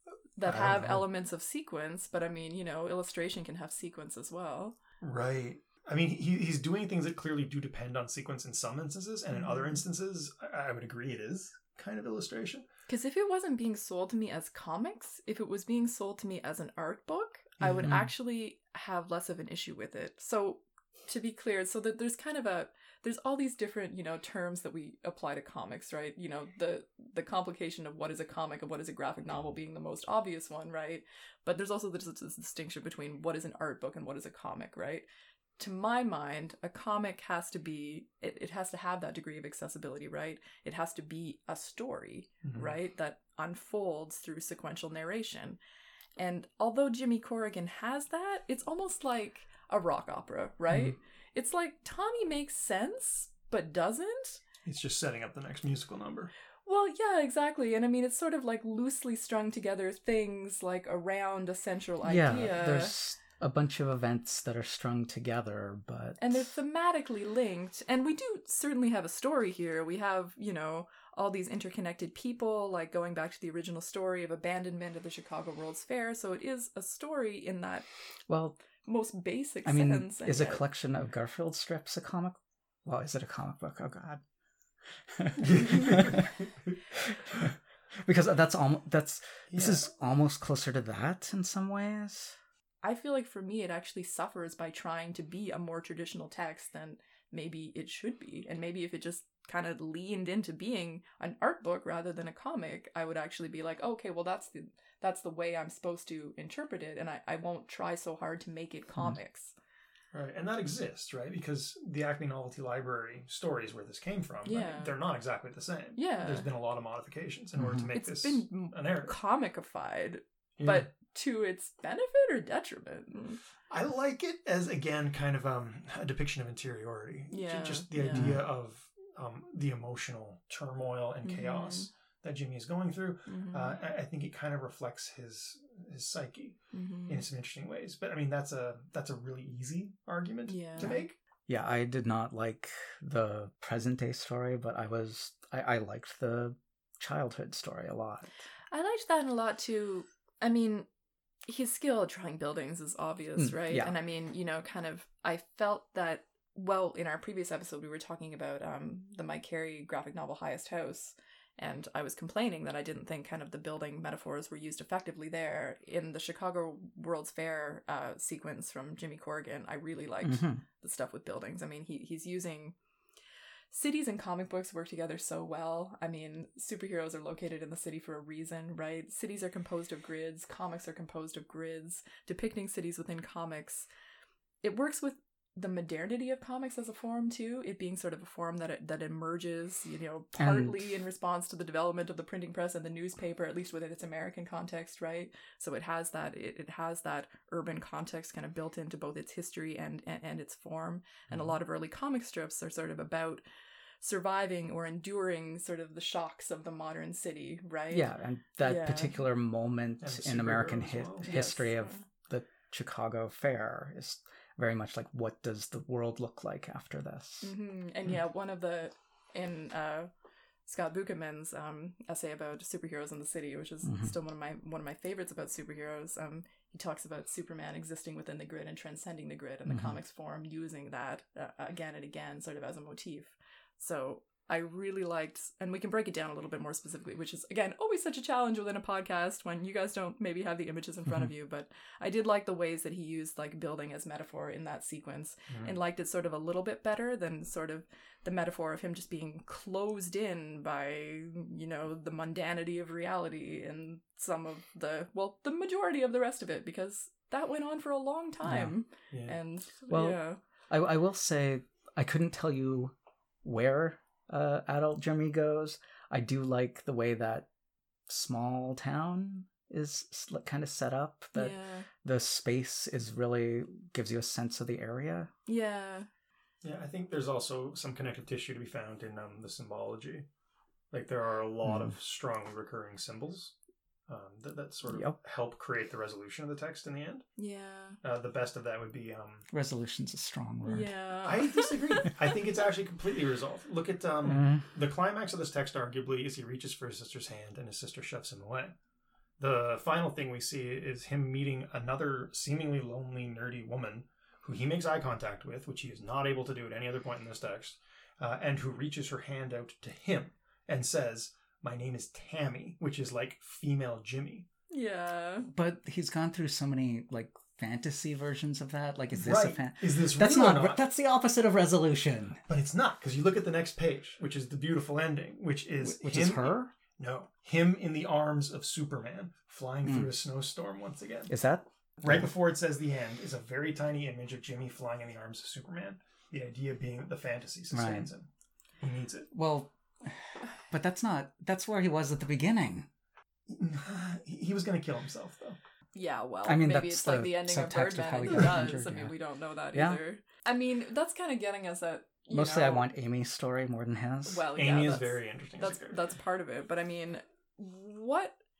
that I have elements of sequence, but I mean, you know, illustration can have sequence as well. Right. I mean, he, he's doing things that clearly do depend on sequence in some instances, and in other Mhm. instances, I, I would agree it is kind of illustration. Because if it wasn't being sold to me as comics, if it was being sold to me as an art book, I would Mhm. actually have less of an issue with it. So, to be clear, so that there's kind of a there's all these different you know terms that we apply to comics, right? You know the the complication of what is a comic and what is a graphic novel being the most obvious one, right? But there's also this, this distinction between what is an art book and what is a comic, right? To my mind, a comic has to be it, it has to have that degree of accessibility, right? It has to be a story Mhm. right? That unfolds through sequential narration. And although Jimmy Corrigan has that, it's almost like a rock opera, right? It's like Tommy makes sense, but doesn't. He's just setting up the next musical number. Well, yeah, exactly. And I mean, it's sort of like loosely strung together things like around a central idea. Yeah, there's a bunch of events that are strung together, but and they're thematically linked and we do certainly have a story here we have you know all these interconnected people like going back to the original story of abandonment of the chicago world's fair so it is a story in that well, most basic I mean, sense and is a yet- collection of Garfield strips a comic? Well, is it a comic book? Oh God. because that's almost that's this is almost closer to that in some ways. I feel like for me it actually suffers by trying to be a more traditional text than maybe it should be and maybe if it just kind of leaned into being an art book rather than a comic i would actually be like okay well that's the that's the way i'm supposed to interpret it and i, I won't try so hard to make it comics Right, and that exists, right? Because the Acme Novelty Library stories where this came from, Yeah. they're not exactly the same. Yeah. There's been a lot of modifications in order to Mhm. make It's this been a narrative. comicified Yeah. but to its benefit or detriment I like it as again kind of um, a depiction of interiority. Yeah, just the yeah. idea of um, the emotional turmoil and Mhm. chaos that Jimmy is going through. Mhm. Uh, I, I think it kind of reflects his his psyche Mhm. in some interesting ways. But I mean, that's a that's a really easy argument Yeah. to make. Yeah, I did not like the present day story, but I was I, I liked the childhood story a lot. I liked that a lot too. I mean, his skill at drawing buildings is obvious, Mm, right? yeah. And I mean, you know, kind of, I felt that. Well, in our previous episode, we were talking about um, the Mike Carey graphic novel Highest House, and I was complaining that I didn't think kind of the building metaphors were used effectively there. In the Chicago World's Fair uh, sequence from Jimmy Corrigan, I really liked Mhm. the stuff with buildings. I mean, he he's using cities and comic books work together so well. I mean, superheroes are located in the city for a reason, right? Cities are composed of grids, comics are composed of grids, depicting cities within comics. It works with the modernity of comics as a form too, it being sort of a form that it, that emerges, you know, partly in response to the development of the printing press and the newspaper, at least within its American context, right? So it has that it, it has that urban context kind of built into both its history and and, and its form. And a Mhm. lot of early comic strips are sort of about surviving or enduring sort of the shocks of the modern city, right? Yeah, and that Yeah. particular moment in American hi- well. history Yes. of the Chicago Fair is very much like what does the world look like after this? hmm And Mm. yeah, one of the in uh, Scott Bukatman's um, essay about superheroes in the city, which is Mhm. still one of my one of my favorites about superheroes. Um, he talks about Superman existing within the grid and transcending the grid, in the Mhm. comics form using that uh, again and again, sort of as a motif. So I really liked, and we can break it down a little bit more specifically, which is again always such a challenge within a podcast when you guys don't maybe have the images in front of you. But I did like the ways that he used like building as metaphor in that sequence, Mhm. and liked it sort of a little bit better than sort of the metaphor of him just being closed in by you know the mundanity of reality and some of the well the majority of the rest of it because that went on for a long time Yeah. and Well, yeah I, I will say I couldn't tell you where uh, adult Jimmy goes. I do like the way that small town is kind of set up. That yeah the space is really gives you a sense of the area. yeah Yeah, I think there's also some connective tissue to be found in um, the symbology. Like there are a lot Mhm. of strong recurring symbols um, that, that sort of Yep. help create the resolution of the text in the end. yeah Uh, the best of that would be um, Resolution's a strong word. yeah I disagree. I think it's actually completely resolved. Look at um, Mm. the climax of this text, arguably, is he reaches for his sister's hand and his sister shoves him away. The final thing we see is him meeting another seemingly lonely, nerdy woman who he makes eye contact with, which he is not able to do at any other point in this text, uh, and who reaches her hand out to him and says, My name is Tammy, which is like female Jimmy. yeah But he's gone through so many like fantasy versions of that. Like, is this a fan? Is this That's real or not, That's the opposite of resolution. But it's not, because you look at the next page, which is the beautiful ending, which is Which him is her. No, him in the arms of Superman, flying Mm. through a snowstorm once again. Is that Right before it says the end is a very tiny image of Jimmy flying in the arms of Superman. The idea being that the fantasy sustains him. He needs it. well? But that's not. That's where he was at the beginning. He he was going to kill himself, though. Yeah, well, I mean, maybe that's it's like the the ending of subtext of Birdman. how he He got does. injured, I mean, yeah. we don't know that Yeah. either. I mean, that's kind of getting us at you Mostly, I want Amy's story more than his. Well, Amy yeah, is very interesting. That's that's part of it, but I mean, what?